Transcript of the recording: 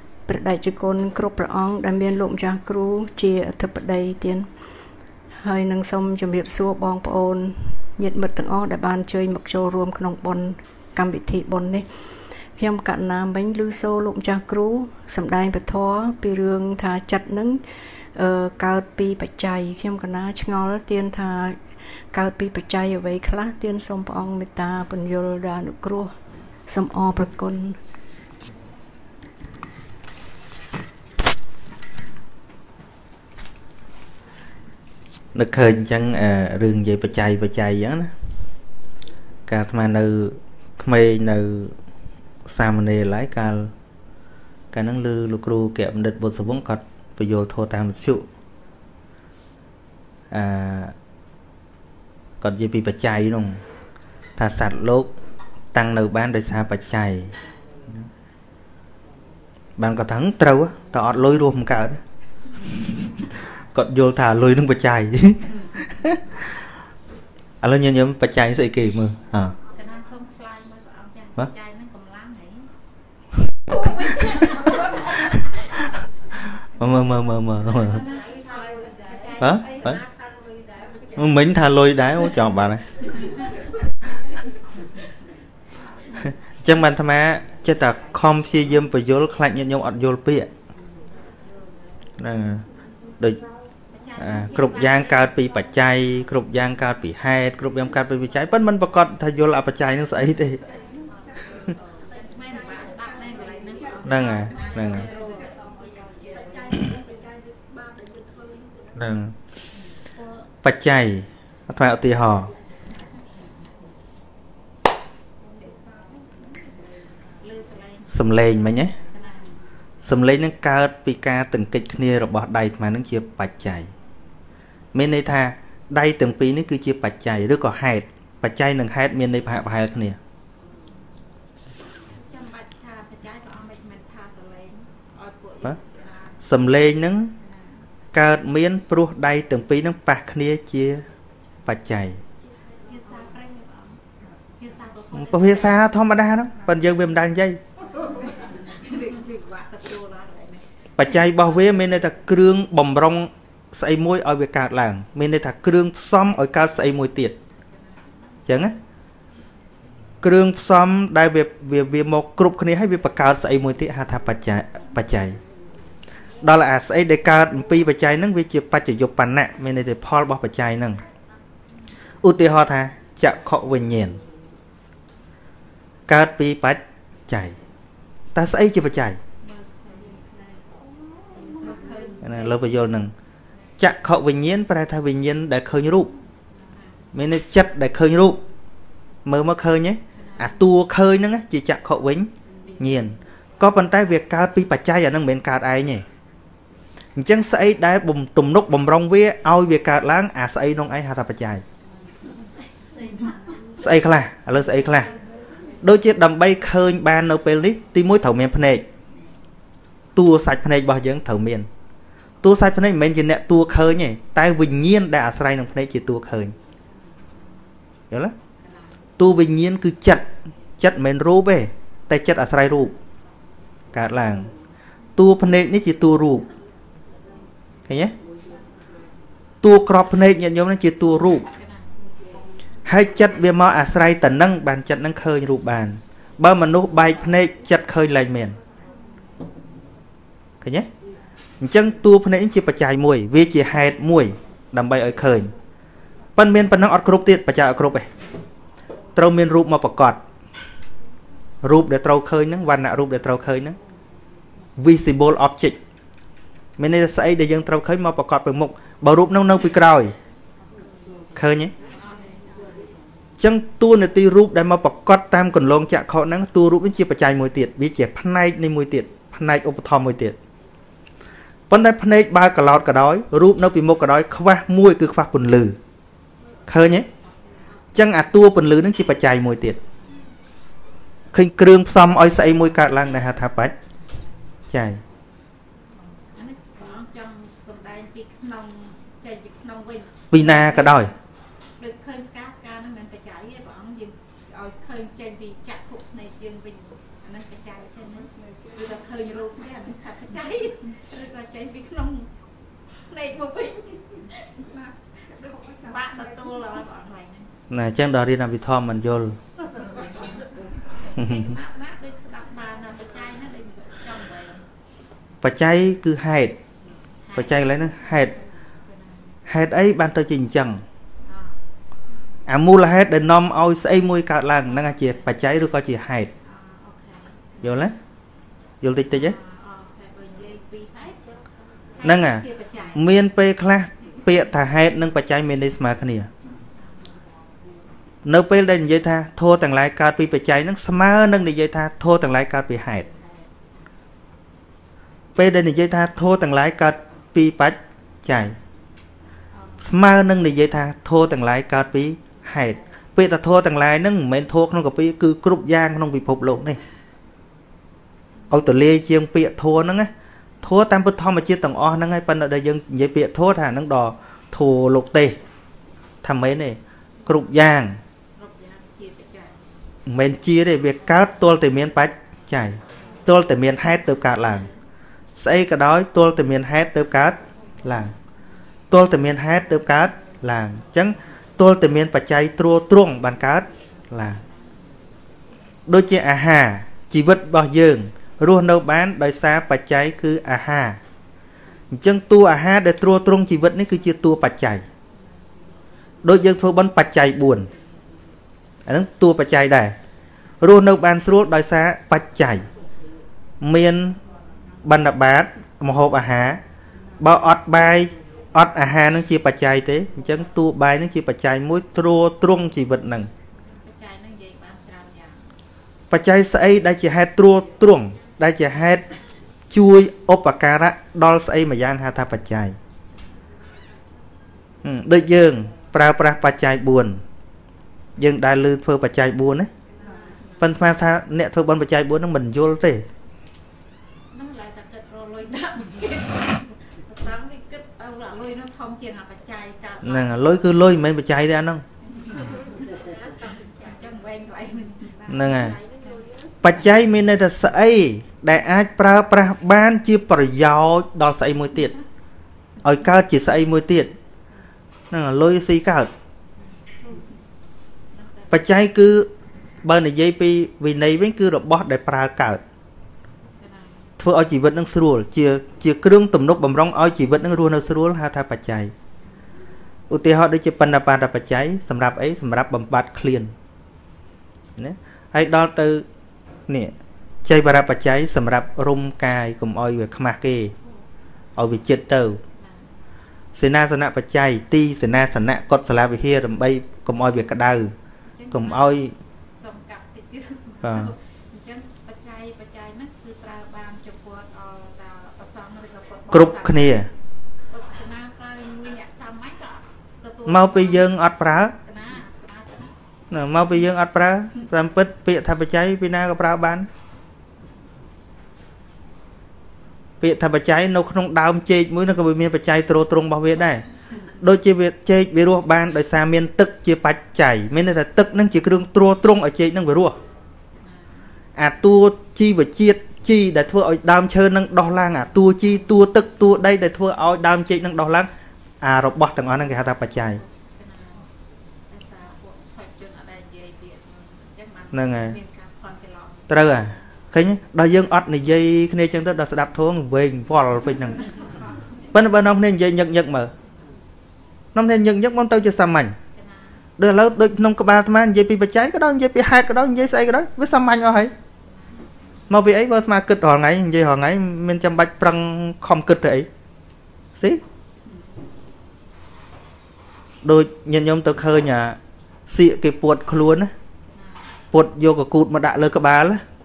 ព្រះដេចគុណគ្រប់ព្រះអង្គដែលមានលោកម្ចាស់គ្រូជាអធិបតីទៀតហើយនឹងសូមជម្រាបសួរបងប្អូនញាតិមិត្តទាំងអស់ដែលបានជួយមកចូលរួមក្នុងបុណ្យកម្មវិធីបុណ្យនេះខ្ញុំកណ្ណាមិញឮសូរលោកម្ចាស់គ្រូសម្ដែងពធពីរឿងថាចិត្តនឹងអឺកើតពីបច្ច័យខ្ញុំកណាឆ្ងល់ទៀនថាកើតពីបច្ច័យអ្វីខ្លះទៀនសូមព្រះអង្គមេត្តាពន្យល់ដល់អនុគ្រោះ សូមអរប្រគុណនឹកឃើញអញ្ចឹងរឿងនិយាយបច្ច័យបច្ច័យអញ្ចឹងណាកាលអាត្មានៅក្មេងនៅសាមណេរឡើយកាលកាលហ្នឹងលឺលោកគ្រូកែបណ្ឌិតបុត្រសវងគាត់ពយល់ធោតាមវិទ្យុអឺគាត់និយាយពីបច្ច័យនោះថាសត្វលោក តាំងនៅបានដោយសារបច្ច័យបានគាត់ថាត្រូវតើអត់លុយរស់មិនកើតគាត់យល់ថាលុយនឹងបច្ច័យឥឡូវញញឹមបច្ច័យស្អីគេមើលហ៎កណាសុំឆ្លើយមើលព្រះអង្គចាស់បច្ច័យនឹងកម្លាំងហីមើលមើលមើលមើលមើលហ៎ហ៎មិញថាលុយដែរអូចង់បានហើយ ចឹងបានអាត្មាចិត្តតែខំព្យាយាមបញ្យលខ្លាចញាតិញោមអត់យល់ពាក្យហ្នឹងដូចគ្រប់យ៉ាងកើតពីបច្ច័យគ្រប់យ៉ាងកើតពីហេតុគ្រប់យ៉ាងកើតពីបច្ច័យប៉ុន្តែมันប្រកាសថាយល់អបច្ច័យនឹងស្អីទេហ្នឹងហើយហ្នឹងហើយហ្នឹងបច្ច័យអត់ថ្មឧទាហរណ៍ សំឡេងមិញណាសំឡេងនឹងកើតពីការទង្គិចគ្នារបស់ដៃអាត្មានឹងជាបច្ច័យមានន័យថាដៃទាំងពីរនេះគឺជាបច្ច័យឬក៏ហេតុបច្ច័យនិងហេតុមានន័យប្រហាក់ប្រហែលគ្នាចាំបាច់ថាបច្ច័យក៏អត់មិនថាសំឡេងឲ្យពួកយើងសំឡេងនឹងកើតមានព្រោះដៃទាំងពីរនឹងប៉ះគ្នាជាបច្ច័យភាសាធម្មតាហ្នឹងប៉ុន្តែយើងវាមិនដែលនិយាយប ច្ច័យរបស់វាមានន័យថាគ្រឿងបំរុងស្អីមួយឲ្យវាកើតឡើង មានន័យថាគ្រឿងផ្សំឲ្យកើតស្អីមួយទៀតអញ្ចឹងណាគ្រឿងផ្សំដែលវាវាមកគ្រប់គ្នាហើយវាបង្កើតស្អីមួយទៀតហៅថាបច្ច័យបច្ច័យដល់អាស្អីដែលកើតអំពីបច្ច័យហ្នឹងវាជាបច្ចយុបណ្ណៈមានន័យថាផលរបស់បច្ច័យហ្នឹងឧទាហរណ៍ថាចក្ខុវិញ្ញាណកើតពីបច្ច័យតើស្អីជាបច្ច័យណា លើបញ្យលនឹងចក្ខុវិញ្ញាណប្រែថាវិញ្ញាណដែលឃើញរូបមានន័យចិត្តដែលឃើញរូបមើលមកឃើញទេអាតួឃើញហ្នឹងជាចក្ខុវិញ្ញាណក៏ប៉ុន្តែវាកើតពីបច្ច័យអាហ្នឹងមិនមែនកើតឯងទេអញ្ចឹងស្អីដែលបំទំនុកបំរុងវាឲ្យវាកើតឡើងអាស្អីនោះឯងហៅថាបច្ច័យស្អីខ្លះឥឡូវស្អីខ្លះដូចជាដើម្បីឃើញបាននៅពេលនេះទីមួយត្រូវមានភ្នែកតួសាច់ភ្នែករបស់យើងត្រូវមាន តួសាច់ភ្នែកមិនមែនជាអ្នកតួឃើញទេតែវិញ្ញាណដែលអាស្រ័យនឹងភ្នែកជាតួឃើញយល់ទេតួវិញ្ញាណគឺចិត្តចិត្តមិនមែនរូបទេតែចិត្តអាស្រ័យរូបកើតឡើងតួភ្នែកនេះជាតួរូបឃើញទេតួក្របភ្នែកញាតិញោមនេះជាតួរូបហើយចិត្តវាមកអាស្រ័យតនឹងបានចិត្តនឹងឃើញរូបបាន បើមនុស្សបែកភ្នែកចិត្តឃើញឡើងមានឃើញទេ អញ្ចឹងតួភ្នែកជាបច្ច័យមួយ វាជាហេតុមួយ ដើម្បីឲ្យឃើញប៉ុន្តែមានប៉ុណ្ណឹងអត់គ្រប់ទៀតបច្ច័យអត់គ្រប់ទេត្រូវមានរូបមកប្រកបរូបដែលត្រូវឃើញហ្នឹងវណ្ណៈរូបដែលត្រូវឃើញហ្នឹង visible object មានន័យថាស្អីដែលយើងត្រូវឃើញមកប្រកបពីមុខបើរូបហ្នឹងនៅពីក្រោយឃើញទេចឹងតួនាទីរូបដែលមកប្រកបតាមកន្លងចក្ខុហ្នឹងតួរូបនេះជាបច្ច័យមួយទៀតវាជាផ្នែកនៃមួយទៀតផ្នែកឧបត្ថម្ភមួយទៀត ប៉ុន្តែភ្នែកបើកឡោតក៏ដោយរូបនៅពីមុខក៏ដោយខ្វះមួយគឺខ្វះពន្លឺឃើញទេចឹងអាតួពន្លឺនឹងជាបច្ច័យមួយទៀតឃើញគ្រឿងផ្សំឲ្យស្អីមួយកើតឡើងដែលហៅថាបច្ច័យពីណាក៏ដោយដូចឃើញផ្កាផ្កាហ្នឹងមិនបច្ច័យទេព្រះអង្គយើង ឲ្យឃើញចេញពីចាក់គុកស្នេហ៍យើងវិញអាហ្នឹងបច្ច័យចឹងហ្នឹងគឺថាឃើញរូបទេអានេះថាបច្ច័យឬក៏ចេញពីក្នុងភ្នែកមកវិញបាទបាក់ទទួលឲ្យបងខ្លាំងហ្នឹងណាអញ្ចឹងដល់រៀនអភិធម្មមិនយល់ណាណាដូចស្ដាប់បានណាបច្ច័យណាដូចចង់ໄວបច្ច័យគឺហេតុបច្ច័យកន្លែងហ្នឹងហេតុហេតុអីបានទៅជាអញ្ចឹង អអាមូលហេតុដែលនាំឲ្យស្អីមួយកើតឡើងហ្នឹងអាចជាបច្ច័យឬក៏ជាហេតុអូខេយល់ទេយល់តិចតិចទេអូខេបើនិយាយពីហេតុហ្នឹងអាជាបច្ច័យមានពេលខ្លះពាក្យថាហេតុនិងបច្ច័យមានន័យស្មើគ្នានៅពេលដែលនិយាយថាធម៌ទាំងឡាយកើតពីបច្ច័យហ្នឹងស្មើនឹងនិយាយថាធម៌ទាំងឡាយកើតពីហេតុពេលដែលនិយាយថាធម៌ទាំងឡាយកើតពីបច្ច័យស្មើនឹងនិយាយថាធម៌ទាំងឡាយកើតពី ហេតុពាក្យតធរទាំងឡាយហ្នឹងមិនមែនធរក្នុងកពីគឺគ្រប់យ៉ាងក្នុងពិភពលោកនេះឲ្យតលាយជាងពាក្យធរហ្នឹងណាធัวតាមពុទ្ធធម្មជាតិទាំងអស់ហ្នឹងហើយប៉ុន្តែដែលយើងនិយាយពាក្យធัวថាហ្នឹងដល់ធัวលោកទេថាមែនទេគ្រប់យ៉ាងគ្រប់យ៉ាងជាបច្ច័យមិនមែនជាទេវាកើតទាល់តែមានបច្ច័យទាល់តែមានហេតុទៅកើតឡើងស្អីក៏ដោយទាល់តែមានហេតុទៅកើតឡើងទាល់តែមានហេតុទៅកើតឡើងអញ្ចឹង ទល់តែមានបច្ច័យត្រួទ្រង់បានកើតឡើងដូចជាអាហារជីវិតរបស់យើងរស់នៅបានដោយសារបច្ច័យគឺអាហារអញ្ចឹងតួអាហារដែលត្រួទ្រង់ជីវិតនេះគឺជាតួបច្ច័យដូចយើងធ្វើបន់បច្ច័យ4អាហ្នឹងតួបច្ច័យដែររស់នៅបានស្រួលដោយសារបច្ច័យមានបណ្ឌបាតមហូបអាហារបើអត់បាយ អត់អាហារនឹងជាបច្ច័យទេអញ្ចឹងតួបាយនឹងជាបច្ច័យមួយត្រួទ្រង់ជីវិតនឹងបច្ច័យហ្នឹងនិយាយបានច្រើនយ៉ាងបច្ច័យស្អីដែលជាហេតុត្រួតត្រងដែលជាហេតុជួយឧបការៈដល់ស្អីមួយយ៉ាងហៅថាបច្ច័យហឹមដូចយើង ប្រើប្រាស់បច្ច័យ4យើងដែលលឺធ្វើបច្ច័យ4ណាប៉ុន្តែថាអ្នកធ្វើបន់បច្ច័យ4ហ្នឹងមិនយល់ទេ ហ្នឹងឡើយតែគិតរលុយដាក់គេប្រសងវាគិតទៅអាលុយនោះធំជាងអាបច្ច័យកើត ហ្នឹងហើយលុយគឺលុយមិនមែនបច្ច័យទេអាហ្នឹងចឹងវែងក៏អីមិនហ្នឹងហើយបច្ច័យមានន័យថាស្អីដែលអាចប្រើប្រាស់បានជាប្រយោជន៍ដល់ស្អីមួយទៀតឲ្យកើតជាស្អីមួយទៀតហ្នឹងហើយលុយស៊ីកើតបច្ច័យគឺបើនិយាយពីវិន័យវិញគឺរបស់ដែលប្រើកើតធ្វើឲ្យជីវិតនឹងស្រួលជាជាគ្រឿងទំនុកបំរុងឲ្យជីវិតនឹងរស់នៅស្រួលហៅថាបច្ច័យ ឧទាហរណ៍ដូចជាបណ្ឌបាតបច្ច័យសម្រាប់អីសម្រាប់បំបត្តិឃ្លានណាហើយដល់ទៅនេះចៃបរៈបច្ច័យសម្រាប់រុំកាយកុំឲ្យវាខ្មាស់គេឲ្យវាចិត្តទៅសេនាសនៈបច្ច័យទីសេនាសនៈកុដិសាលាវិហារដើម្បីកុំឲ្យវាក្តៅកុំឲ្យសុំកាប់តិចទៀតបាទអញ្ចឹងបច្ច័យបច្ច័យហ្នឹងគឺប្រើបានចំពោះអល់តាប្រសងឬក៏ពុទ្ធគ្រប់គ្នា ពុទ្ធណាប្រើមួយអ្នកសាមញ្ញក៏ទទួល មកពីយើងអត់ប្រើណាណាទៅណាមកពីយើងអត់ប្រើតាមពិតពាក្យថាបច្ច័យពីណាក៏ប្រើបានពាក្យថាបច្ច័យនៅក្នុងដើមចេកមួយនោះក៏វាមានបច្ច័យត្រួតត្រងរបស់វាដែរដូចជាវាចេកវារស់បានដោយសារមានទឹកជាបច្ច័យមានន័យថាទឹកហ្នឹងជាគ្រឿងត្រួតត្រងឲ្យចេកហ្នឹងវារស់អាតួជីវជាតិជីដែលធ្វើឲ្យដើមឈើហ្នឹងដោះឡើងអាតួជីតួទឹកតួដីដែលធ្វើឲ្យដើមចេកហ្នឹងដោះឡើង អារបស់ទាំងអស់ហ្នឹងគេហៅថាបច្ច័យតែសារពួកបច្ចជនអត់ដែលនិយាយទៀតអញ្ចឹងបានហ្នឹងហើយមានការខន់ច្រឡំត្រូវហ่ะឃើញទេដល់យើងអត់និយាយគ្នាចឹងទៅដល់ស្ដាប់ធងវែងវល់ពេញហ្នឹងប៉ុន្តែបើនាំគ្នានិយាយញឹកញឹកមើលនាំគ្នាញឹកញឹកមកទៅជាសាមញ្ញកណាដល់ឥឡូវដូចក្នុងក្បាលអាត្មានិយាយពីបច្ច័យក៏ដោយនិយាយពីហេតុក៏ដោយនិយាយស្អីក៏ដោយវាសាមញ្ញអស់ហើយមកពីអីបើអាត្មាគិតរាល់ថ្ងៃនិយាយរាល់ថ្ងៃមានចាំបាច់ប្រឹងខំគិតទៅអីស៊ី ដូចញាតិញោមទៅឃើញអាសៀកគេពួតខ្លួនណាពួតយកកកូតមកដាក់លើក្បាលណា